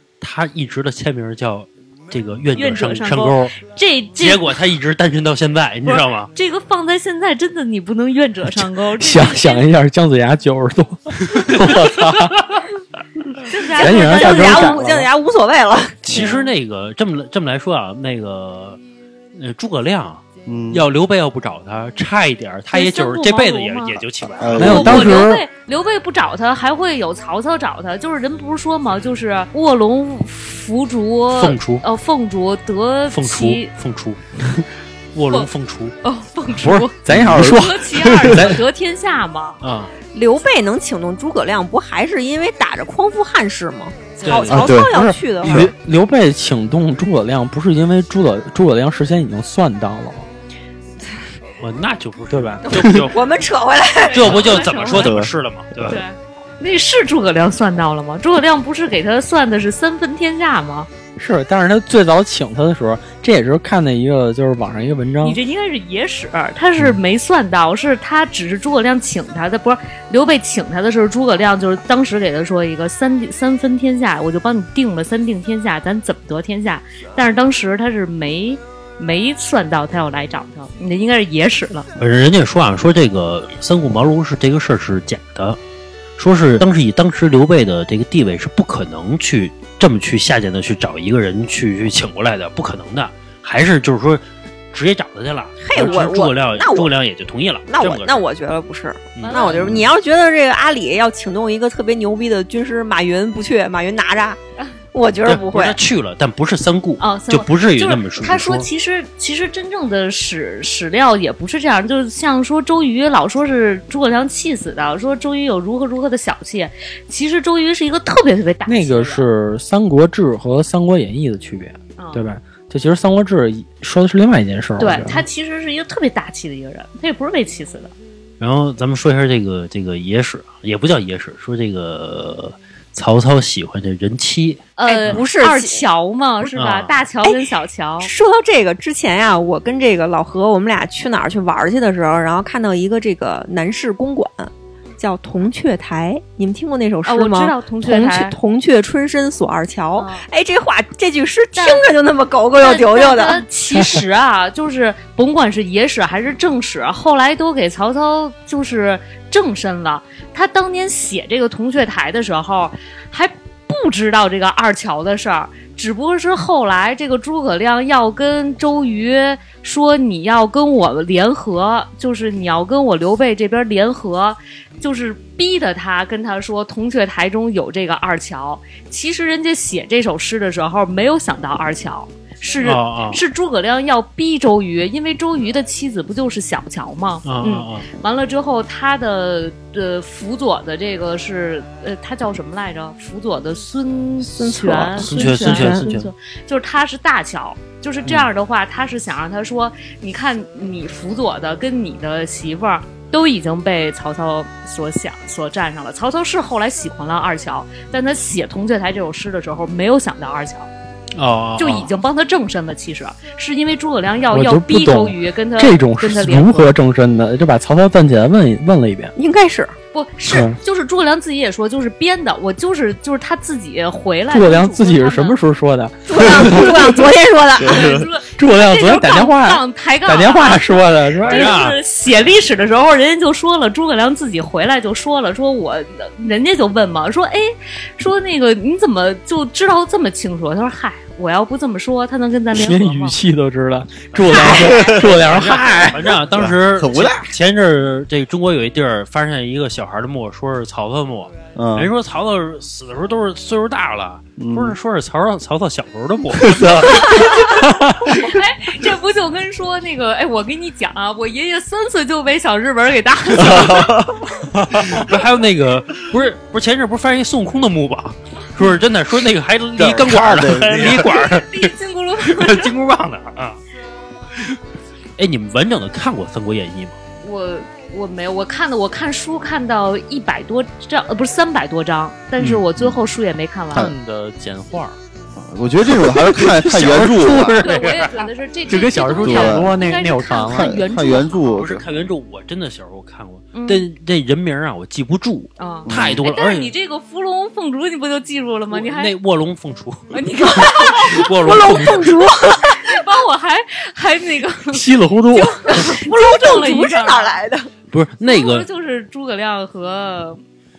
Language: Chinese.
他一直的签名叫这个愿愿上者上上钩钩，这这结果他一直单身到现在，你知道吗？这个放在现在，真的你不能愿者上 钩。这想想一下，姜子牙九十多，我操！这赶紧让 他姜子大周牙斩无了姜子牙无所谓了，其实那个这么这么来说啊，那个呃诸葛亮嗯，要刘备要不找他，差一点儿他也就是这对三顾辈子也茅庐嘛也就起不来了。哎没有不当不时刘备刘备不找他，还会有曹操找他。就是人不是说嘛，就是卧龙伏竹，凤雏呃凤雏得凤雏 其，凤雏，卧龙凤雏哦，凤不是雏，咱一会儿得其 二，得天下 嘛。啊，刘备能请动诸葛亮，不还是因为打着匡扶汉室吗？对曹啊曹对操不要是去的哦话，刘刘备请动诸葛亮，不是因为诸葛诸葛亮事先已经算到了吗？我那就不是对吧？这不 就我们扯回来，这不就怎么说怎么是了嘛，对吧？对，那是诸葛亮算到了吗？诸葛亮不是给他算的是三分天下吗？嗯是，但是他最早请他的时候，这也是看的一个就是网上一个文章你，这应该是野史，他是没算到，是他只是诸葛亮请他的，不是刘备请他的时候，诸葛亮就是当时给他说一个三三分天下，我就帮你定了三定天下，咱怎么得天下？但是当时他是没没算到他要来找他，你这应该是野史了。呃人家说啊，说这个三顾茅庐是这个事儿是假的，说是当时以当时刘备的这个地位是不可能去这么去下贱的去找一个人去去请过来的，不可能的，还是就是说直接找他去了。嘿然后我诸我葛亮那我诸葛亮也就同意了。那这么我个事那儿我觉得不是，嗯那我觉得你要觉得这个阿里要请动一个特别牛逼的军师马云不去，马云拿着，我觉对得不是会他。去了，但不是三顾，哦三顾就不至于就那么是他说。其实其实真正的史史料也不是这样，就是像说周瑜老说是诸葛亮气死的，说周瑜有如何如何的小气，其实周瑜是一个特别特别大气的那人个是《三国志》和《三国演义》的区别，嗯对吧？这其实《三国志》说的是另外一件事儿，我对觉得他其实是一个特别大气的一个人，他也不是被气死的。然后咱们说一下这个这个野史，啊也不叫野史，说这个曹操喜欢的人妻，呃，哎不是二乔嘛，是吧？啊大乔跟小乔，说到这个之前呀、我跟这个老何，我们俩去哪儿去玩儿去的时候，然后看到一个这个男士公馆，叫铜雀台，你们听过那首诗啊，我吗？知道铜雀铜台。铜雀春深锁二乔。啊哎，这话这句诗听但着就那么狗狗又丢丢但的但，其实啊，就是甭管是野史啊还是正史，后来都给曹操就是正身了。他当年写这个铜雀台的时候，还不知道这个二乔的事儿，只不过是后来这个诸葛亮要跟周瑜说你要跟我联合，就是你要跟我刘备这边联合，就是逼的他跟他说铜雀台中有这个二乔。其实人家写这首诗的时候没有想到二乔。是哦哦是诸葛亮要逼周瑜，因为周瑜的妻子不就是小乔吗？啊啊嗯，啊！完了之后，他的呃辅佐的这个是呃，他叫什么来着？辅佐的孙孙策权，孙权，权孙孙权孙权策，就是他是大乔。就是这样的话，他是想让他说，你看你辅佐的跟你的媳妇儿都已经被曹操所想所占上了。曹操是后来喜欢了二乔，但他写《铜雀台》这首诗的时候，没有想到二乔，哦，就已经帮他正身了。其实是因为诸葛亮要我就要不逼周懂瑜跟他这种跟他是联如合。何正身的，就把曹操站起来问一问了一遍。应该 是不是嗯，就是诸葛亮自己也说，就是编的。我就是就是他自己回来。诸葛亮自己是什么时候说的？诸葛亮，诸葛 亮昨天说的。对诸葛诸葛亮啊这昨就天是打电话杠抬杠打电话说哎的，是吧？这就是写历史的时候，人家就说了，诸葛亮自己回来就说了，说我人家就问嘛，说哎，说那个你怎么就知道这么清楚？他说嗨，我要不这么说，他能跟咱联连合语吗？气都知道。诸葛亮说，诸葛亮 说嗨，反正啊当时很无赖前前一阵儿，这个中国有一地儿发现一个小孩的墓，说是曹操的墓。人嗯，说曹操死的时候都是岁数大了，嗯不是说是曹操 曹操小时候的墓。哎， 这不就跟说那个哎，我跟你讲啊，我爷爷三岁就被小日本给打 死了。不是还有那个不是不是前一阵儿不是发现一孙悟空的墓吧？说是真的，说那个还离钢管这儿看呢，着还 离管儿呢，第一金箍棒，金箍棒呢啊！ 哎，你们完整的看过《三国演义》吗？我我没有，我看的我看书看到一百多章，呃，不是三百多章，但是我嗯最后书也没看嗯啊完。看的简化，我觉得这种还是看看原著吧， 对，我也觉得是这就跟小人书这差东西不多那应该是那有看传闻看原看著原著不是看原著，我真的小时候看过，嗯但这人名儿啊我记不住，啊。太多哎了，但而是且你这个伏龙凤雏，你不就记住了嗯吗？你还那卧龙凤雏， 你看， 卧伏龙龙凤雏凤 雏，帮我 还还那个 稀里糊涂。伏龙正了凤一雏是阵儿哪儿来的？不是那不是个就是诸葛亮和